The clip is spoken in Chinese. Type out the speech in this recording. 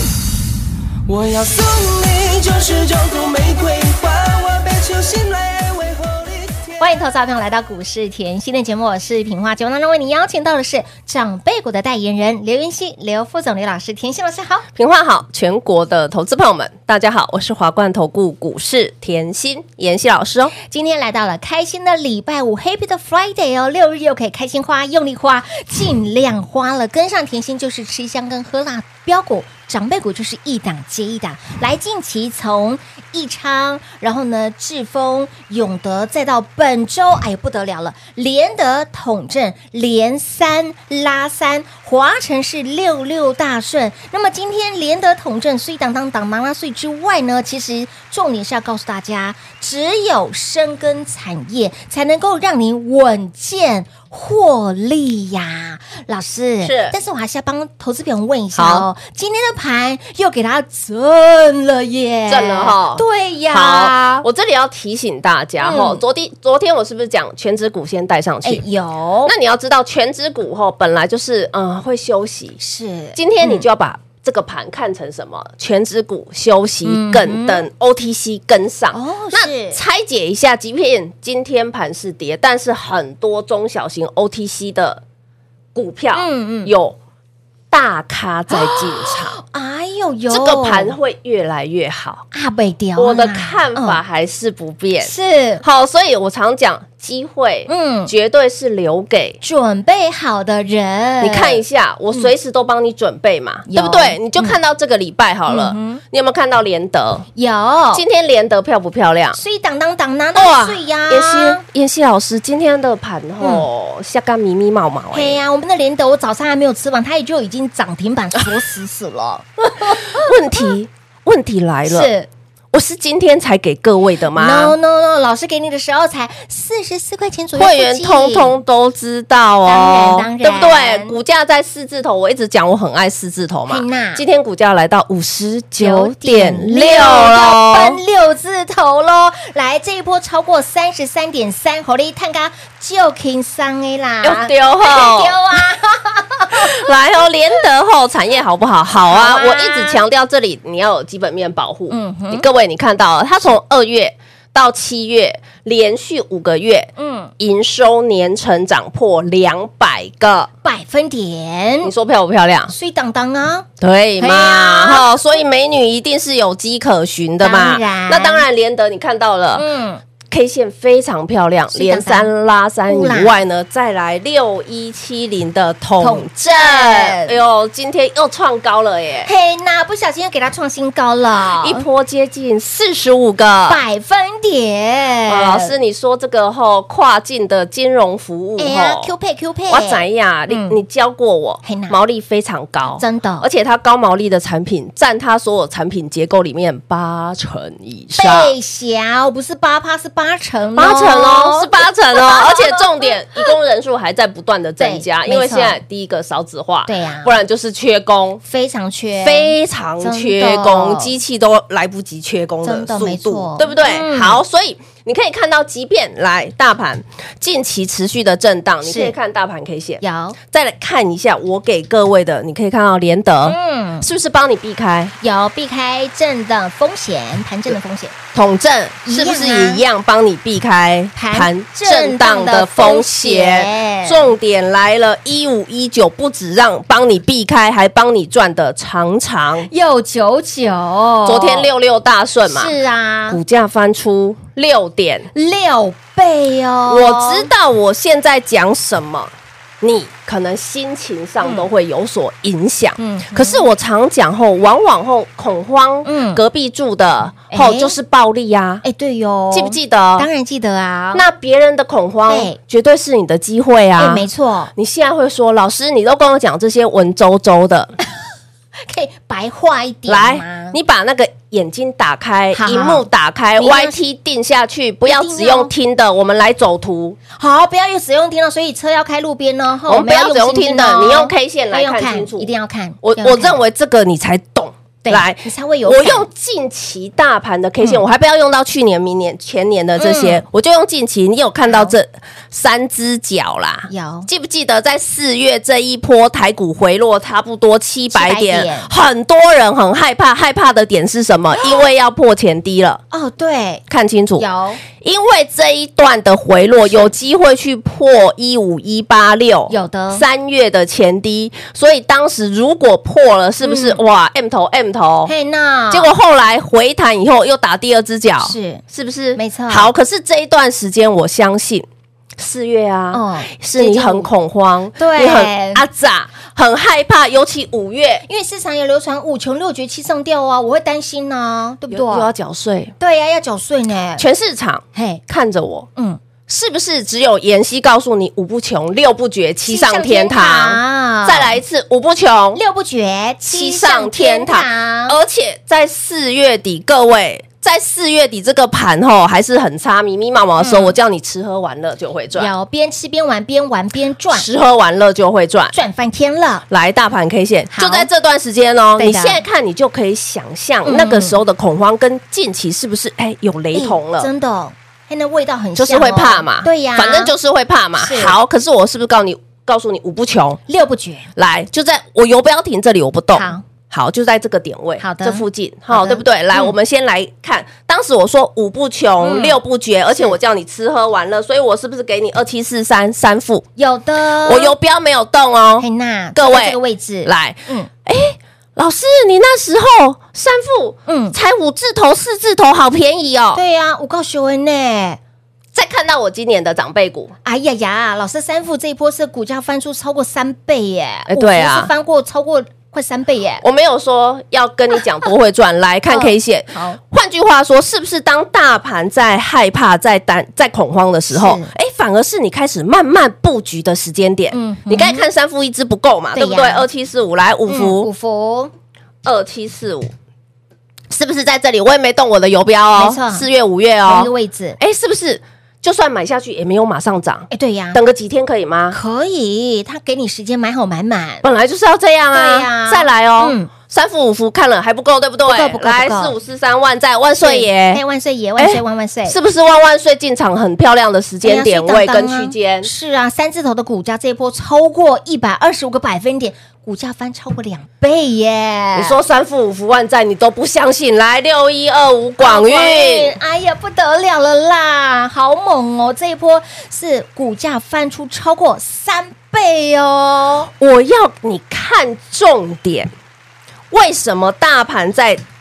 我要送你九十九朵玫瑰花，我被求心来安慰后一天。欢迎投资好朋友来到股市甜心的节目，我是平花。节目当中为您邀请到的是长辈股的代言人刘云熙、刘副总、刘老师、甜心老师好。平话好，全国的投资朋友们，大家好，我是华冠投顾股市甜心妍希老师哦。今天来到了开心的礼拜五，Happy 的 Friday 哦，六日又可以开心花、用力花、尽量花了。跟上甜心就是吃香跟喝辣，标股。长辈股就是一档接一档，来近期从益昌，然后呢智丰、永德，再到本周，哎呀不得了了，联德、统正连三拉三，华晨是六六大顺。那么今天联德、统正虽当当当当拉碎之外呢，其实重点是要告诉大家，只有深耕产业，才能够让你稳健。获利呀，老师是但是我还是要帮投资朋友问一下哦，今天的盘又给它震了耶，震了哈对好呀，，我这里要提醒大家哈、嗯昨天昨天我是不是讲全指股先带上去？哎有，那你要知道，全指股后本来就是嗯、呃会休息，是今天你就要把这个盘看成什么？全指股休息嗯跟等 OTC 跟上。哦那是拆解一下，即便今天盘是跌，但是很多中小型 OTC 的股票，嗯嗯有大咖在进场，哎呦呦，这个盘会越来越好。阿北掉啊，我的看法嗯还是不变。是，好，所以我常讲，机会，嗯绝对是留给准备好的人，你看一下，我随时都帮你准备嘛，嗯有对不对？你就看到这个礼拜好了，嗯哦你有没有看到联德？有，今天联德漂不漂亮？所以当当当拿到碎呀，嗯妍希，妍希老师今天的盘哦，下干迷迷毛毛对哎。呀，我们的连德我早上还没有吃完，它也就已经涨停板锁死死了，问题问题来了，嗯是。我是今天才给各位的 No 吗？ no no，老师给你的时候才四十四块钱左右附会近，员通通都知道哦，当然当然对不对？股价在四字头，我一直讲我很爱四字头嘛嘿呐。今天股价来到五十九点六喽，奔六字头喽！来这一波超过三十三点三，火力探咖就 King 三 A 啦，又丢吼，丢啊！来哦，联德后产业好不好？好啊，好啊我一直强调这里你要有基本面保护。嗯哼你各位你看到了，它从二月到七月连续五个月，嗯，营收年成长破两百个，百分你点，说漂不漂亮？碎当当啊！对对嘛，啊哈、所以美女一定是有迹可循的嘛。当然那当然，联德你看到了、嗯， K 线非常漂亮，是的连三拉三呼啦以外呢，再来六一七零的统统正正，哎呦，今天又创高了耶，嘿，那不小心又给它创新高了，一波接近四十五个。百分点。哦老师，你说这个吼跨境的金融服务哎呀，Q 吼，配 Q 配，我怎呀？你嗯你教过我嘿呐，毛利非常高，真的而且它高毛利的产品占它所有产品结构里面八成以上，被小不是八趴，是八成哦，八成哦，是八成 哦，而且重点，移工人数还在不断的增加，对因为没错现在第一个少子化，对呀不然就是缺工。非常缺，非常缺真工，的机器都来不及缺工真的的速没错度，对不对？嗯好，所以你可以看到，即便来大盘近期持续的震荡，你是可以看大盘 K 线，有，再来看一下我给各位的，你可以看到联德嗯，是不是帮你避开有避开震的风险，盘震的风险，统正，一是样啊不是也一样帮你避开盘盘震震荡荡的的风风险险？重点来了，一五一九不止让帮你避开，还帮你赚的长长。又九九，昨天六六大顺嘛，哦是啊，股价翻出六点。六倍哦，我知道我现在讲什么，你可能心情上都会有所影响。嗯嗯，可是我常讲后，往往后恐慌，嗯隔壁住的哎后就是暴利呀、哎，对哟，记不？记得？当然记得啊，那别人的恐慌对绝对是你的机会啊！哎，没错，你现在会说，老师，你都跟我讲这些文绉 绉的，可以白话一点来吗，你把那个眼睛打开好好，荧幕打开你要，YT 定下去，不要一定哦只用听的，我们来走图，好，不要用使用听了，所以车要开路边哦，吼我们不要只用心听的，哦你用 K 线来要看清楚一。定要看。我一定要我看认为这个你才懂，对来，你才会有我感嗯用近期大盘的 K 线，我还不要用到去年、明年、前年的这些，我就用近期。你有看到这三只脚啦？有记不记得在四月这一波台股回落差不多七百700点啊点，很多人很害怕，害怕的点是什么？因为要破前低了。哦，对，看清楚，有因为这一段的回落有机会去破一五一八六，有的三月的前低，所以当时如果破了，是不是、哇 M 头 M 嗯头？嘿那结果后来回弹以后又打第二只脚，是是不是？没错好，可是这一段时间我相信四月啊，哦是你很恐慌，对你很阿咋，很害怕，尤其五月因为市场有流传五穷六绝七上吊啊，我会担心呐，对不又要对？缴税，对呀，要缴税呢。全市场嘿，看着我，嗯，是不是只有妍希告诉你五不穷，六不绝，七上天堂？再来一次，五不穷，六不绝，七上天堂，而且在四月底，各位。在四月底这个盘吼还是很差，迷迷毛毛嗯的时候，我叫你吃喝玩乐就会赚，有边吃边玩，边玩边赚，吃喝玩乐就会赚。赚翻天了。来，大盘 K 线好就在这段时间哦，对的你现在看你就可以想象嗯那个时候的恐慌跟近期是不是哎有雷同了哎？真的，嘿，那味道很就是像会哦怕嘛，对呀，反正就是会怕嘛是。好，可是我是不是告诉你，告诉你五不穷？六不绝，来，就在我游标停这里，我不动。好，好，就在这个点位，好的这附近，好好，的对不对？来，嗯我们先来看，当时我说五嗯不穷，六不绝，而且我叫你吃喝玩乐，所以我是不是给你二七四三三副？有的，我游标没有动哦呃嘿。娜，各位在这个位置，来，嗯，老师，你那时候三副，嗯嗯，才五字头、四字头，好便宜哦。对呀、我告诉恩呢，再看到我今年的长辈股，哎呀呀，老师三副这一波是股价翻出超过三倍耶，哎对五啊福是翻过超过快三倍耶，我没有说要跟你讲多会赚，来看 K 线。好，换句话说，是不是当大盘在害怕、在担、在恐慌的时候是，哎，反而是你开始慢慢布局的时间点？嗯嗯哼，你刚才看三副一只不够嘛，对呀对不对？二七四五来五嗯五幅，福二七四五，是不是在这里？我也没动我的游标没错哦，四月、五月同一个哦，位置，哎，是不是？就算买下去也没有马上涨，哎，对呀、等个几天可以吗？可以，他给你时间买好买满，本来就是要这样啊，对呀再来哦，嗯三幅五幅看了还不够，对不对？不够不够来不够四五四三万在万岁嘿，爷，万岁爷，万岁哎万万岁，是不是万万岁进场很漂亮的时间点哎呀位所以当跟当啊区间？是啊，三字头的股价这一波超过一百二十五个百分点，股价翻超过两倍耶，你说三幅五幅万在你都不相信，来六一二五广运，哎呀，不得了了啦，好猛哦！这一波是股价翻出超过三倍哦，我要你看重点，为什么大盘在